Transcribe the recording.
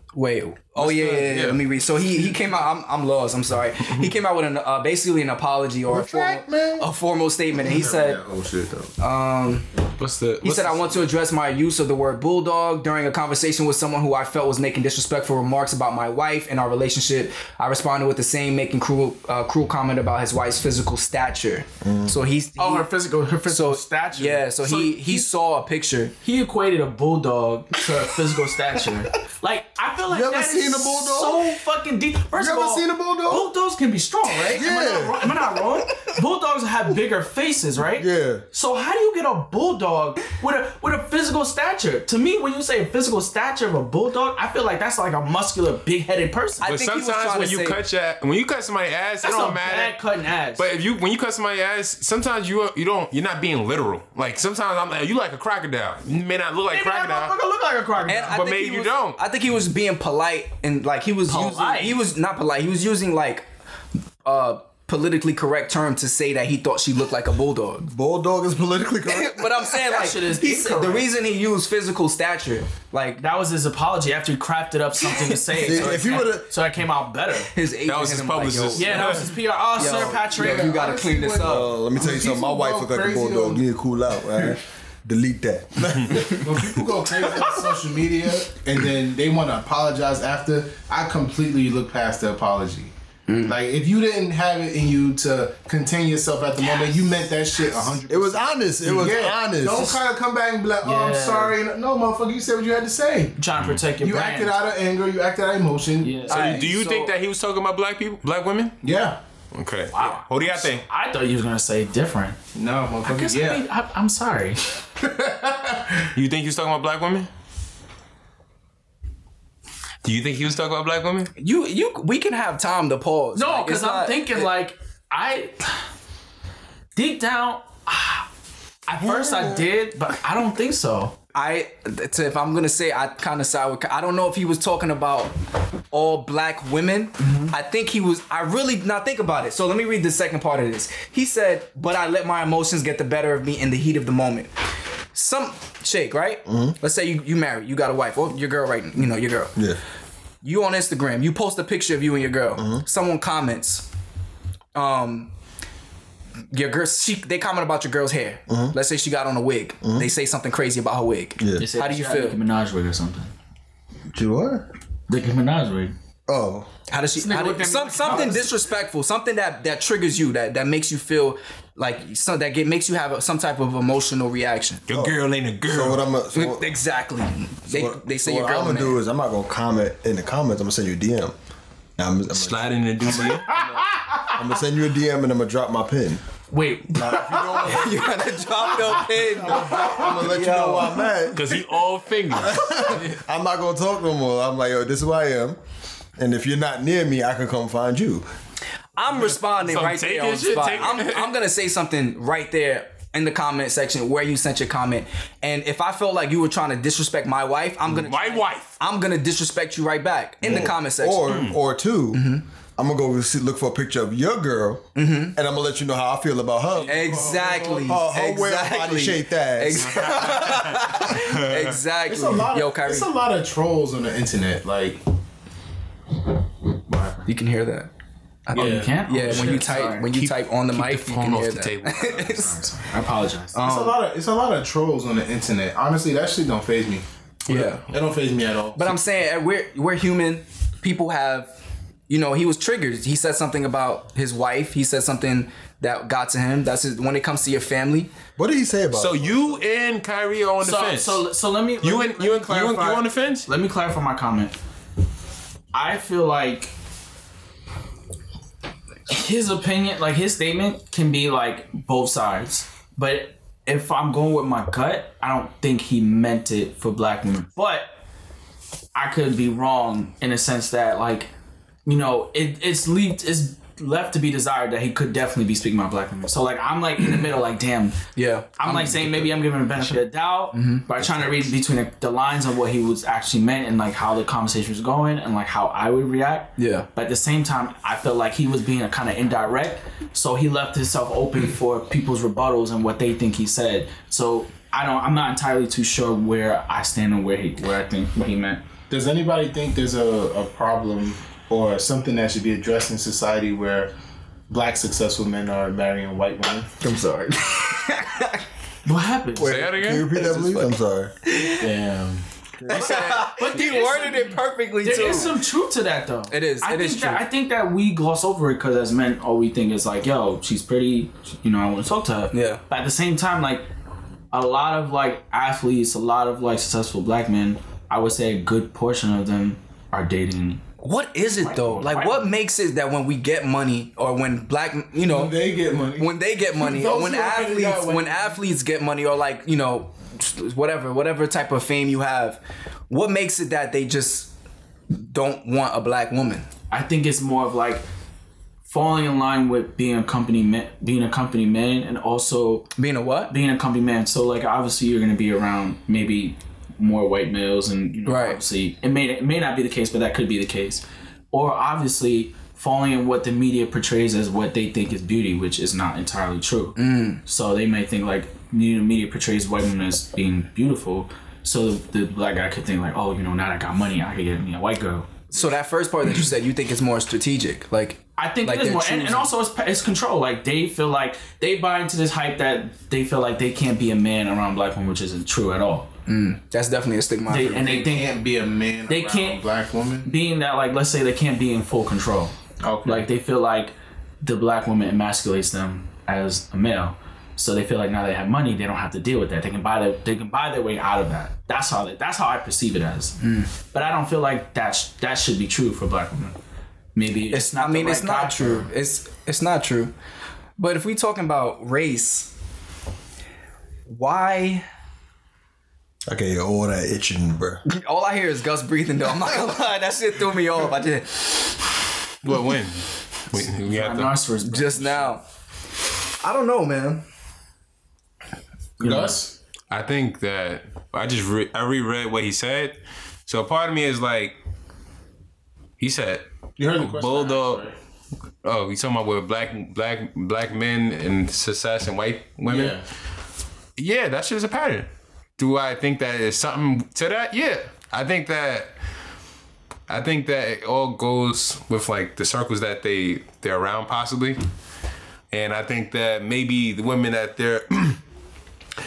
Wait. Oh yeah, yeah, yeah, yeah. Let me read. So he he came out. I'm, I'm lost. I'm sorry. He came out with an uh, basically an apology or a formal, a formal statement, and he said Oh shit though. What's the? He said, I want to address my use of the word bulldog during a conversation with someone who I felt was making disrespectful remarks about my wife and our relationship. I responded with the same, making cruel, uh, cruel comment about his wife's physical stature. So he's. Oh, her physical, her physical stature. Yeah, so, he, he saw a picture. he equated a bulldog to a physical stature. Like I feel like You that ever is seen a bulldog? so fucking deep. First You of ever all, seen a bulldog? Bulldogs can be strong, right? Am I not Yeah. wrong- Am I not wrong? Bulldogs have bigger faces, right? Yeah. So how do you get a bulldog with a with a physical stature? To me, when you say physical stature of a bulldog, I feel like that's like a muscular, big headed person. I But think he was sometimes trying when to you say- cut your when you cut somebody's ass, that's it don't a matter. bad cutting ass. But if you when you cut somebody's ass, sometimes you are- you don't you're not being literal. Like sometimes I'm like you like a crocodile. You may not look like Maybe that crocodile. motherfucker look like a crocodile. And I But think maybe he you was- don't. I think he was being polite and like he was Polite? using. He was not polite. He was using like uh, politically correct term to say that he thought she looked like a bulldog. Bulldog is politically correct. But I'm saying like shit is he said- the incorrect. reason he used physical stature, like That was his apology after he crafted up something to say. See, so if if he you would would've- so it came out better. his agent was his him, like, yo, publicist. Yeah, that was his PR. Oh, Yo, Sir Patrick. yo, you gotta honestly, clean this when- up. Uh, let me tell you something. My People wife go look like a crazy bulldog. on- You need to cool out. All right? Delete that. When people go crazy on social media and then they want to apologize after, I completely look past the apology. Mm. Like if you didn't have it in you to contain yourself at the moment, you meant that shit hundred. it was honest. It was honest. Don't kind of come back and be like, "Oh, I'm Yeah. sorry." No, motherfucker, you said what you had to say. Trying to protect your You brand. acted out of anger. You acted out of emotion. Yeah. So Alright, do you so- think that he was talking about black people, black women? Yeah. Okay. Wow. What do y'all think? I thought you was gonna say different. No, I motherfucker. guess Yeah. I mean, I, I'm sorry. You think he was talking about black women? Do you think he was talking about black women? You you we can have time to pause. No, Like, because it's I'm not- thinking like I deep down. ah, At first, I did, but I don't think so. I to, if I'm gonna say I kind of side with I don't know if he was talking about all black women. I think he was. I really now think about it. So let me read the second part of this. He said, "But I let my emotions get the better of me in the heat of the moment." Some shake right. Let's say you you married, you got a wife or your girl right, you know your girl. yeah. you on Instagram, you post a picture of you and your girl. Mm-hmm. Someone comments, um, your girl, she, they comment about your girl's hair. Let's say she got on a wig. They say something crazy about her wig. Mm-hmm. Yeah. They said How do you she had feel? Nicki Minaj wig or something. You what? Nicki Minaj wig. Oh. How does she? nigga How looked do, at me some, like, something "Oh, this-" disrespectful, something that that triggers you, that that makes you feel like so that get, makes you have a, some type of emotional reaction. Your girl ain't a girl. So what I'm gonna so what- Exactly. They what- they say so your what girl. I'm gonna do is I'm not gonna comment in the comments. I'm gonna send you a DM. Now I'm, I'm, gonna, Slide in the DM. I'm gonna send you a DM and I'm gonna drop my pin. Wait, you gotta drop your pin. I'm gonna let you know where I'm at. Cause he all fingers. I'm not gonna talk no more. I'm like, yo, this is who I am. And if you're not near me, I can come find you. I'm responding So right take it, there on the shit, spot. take it. I'm, I'm gonna say something right there in the comment section where you sent your comment. And if I felt like you were trying to disrespect my wife, I'm gonna My wife. I'm gonna disrespect you right back in the comment section. Or Mm. or 2 i Mm-hmm. I'm gonna go see, look for a picture of your girl, and I'm gonna let you know how I feel about her. Exactly. Oh, her well body exactly. shaped ass. Ex- exactly. It's a lot. Of, Yo, Kyrie, It's a lot of trolls on the internet. Like, you can hear that. oh, you can't. Yeah, Oh, when shit, you type sorry. when you type on the Keep mic, the you phone can off hear the that. table. I apologize. Um, it's a lot of it's a lot of trolls on the internet. Honestly, that shit don't phase me. yeah. That don't phase me at all. uh, But I'm saying eh, we're we're human. People have you know, he was triggered. He said something about his wife. He said something that got to him. That's his, when it comes to your family. What did he say about? So it? you and Kyrie are on the So, fence. so, so let me. Let you me- and let you me and you, and, you clarify- on the fence? Let me clarify my comment. I feel like his opinion, like his statement, can be like both sides. But if I'm going with my gut, I don't think he meant it for black women. But I could be wrong in a sense that, like, you know, it, it's leaked, it's left to be desired that he could definitely be speaking about black women. So, like, I'm like in the middle, like, damn, Yeah. I'm like saying maybe I'm giving him benefit of doubt Mm-hmm. by trying to read between the, the lines of what he was actually meant and like how the conversation was going and like how I would react. Yeah. But at the same time, I felt like he was being a kind of indirect, so he left himself open Mm-hmm. for people's rebuttals and what they think he said. So I don't. I'm not entirely too sure where I stand and where he where I think what he meant. Does anybody think there's a, a problem or something that should be addressed in society where black successful men are marrying white women? I'm sorry. What happened? Say that Can you again. repeat that, please? I'm sorry. Damn. but he there is some- worded it perfectly There too. is some truth to that, though. It is. I It think is that, true. I think that we gloss over it because as men, all we think is like, "Yo, she's pretty. You know, I want to talk to her." Yeah. But at the same time, like a lot of like athletes, a lot of like successful black men, I would say a good portion of them are dating. what is it though? Like, Right. what makes it that when we get money or when black, you know, They get money. when they get money or Those when who already got athletes money. when athletes get money or like you know whatever whatever type of fame you have what makes it that they just don't want a black woman I think it's more of like falling in line with being a company man, being a company man, and also being a what being a company man, so like obviously you're gonna be around maybe more white males, and you know, Right. obviously it may it may not be the case, but that could be the case. Or obviously falling in what the media portrays as what they think is beauty, which is not entirely true. Mm. So they may think like you know, media portrays white women as being beautiful. So the, the black guy could think like, oh, you know, now that I got money, I could get me a white girl. so that first part that you said you think is more strategic like I think Like it is they're more, and, and choosing. also it's, it's control. Like they feel like they buy into this hype that they feel like they can't be a man around black women, which isn't true at all. that's definitely a stigma They, and they think can't be a man. They around can't- a black woman. being that like let's say they can't be in full control Okay. like they feel like the black woman emasculates them as a male so they feel like now they have money they don't have to deal with that they can buy their they can buy their way out of that that's how they, that's how i perceive it as Hmm. but i don't feel like that's that should be true for black women maybe it's, it's not i mean the right it's not guy. true it's it's not true but if we talking about race why I can hear all that itching, bro. all i hear is gus breathing though i'm not gonna lie that shit threw me off i did What when? We, we got the, Rhinoceros, bro. just now i don't know man Gus? I think that I just re- I reread what he said. So part of me is like, he said, You heard the question. Bulldog. "Oh, you talking about with black black black men and success and white women?" Yeah. yeah, that shit is a pattern. Do I think that is something to that? Yeah, I think that. I think that it all goes with like the circles that they they're around possibly, and I think that maybe the women that they're.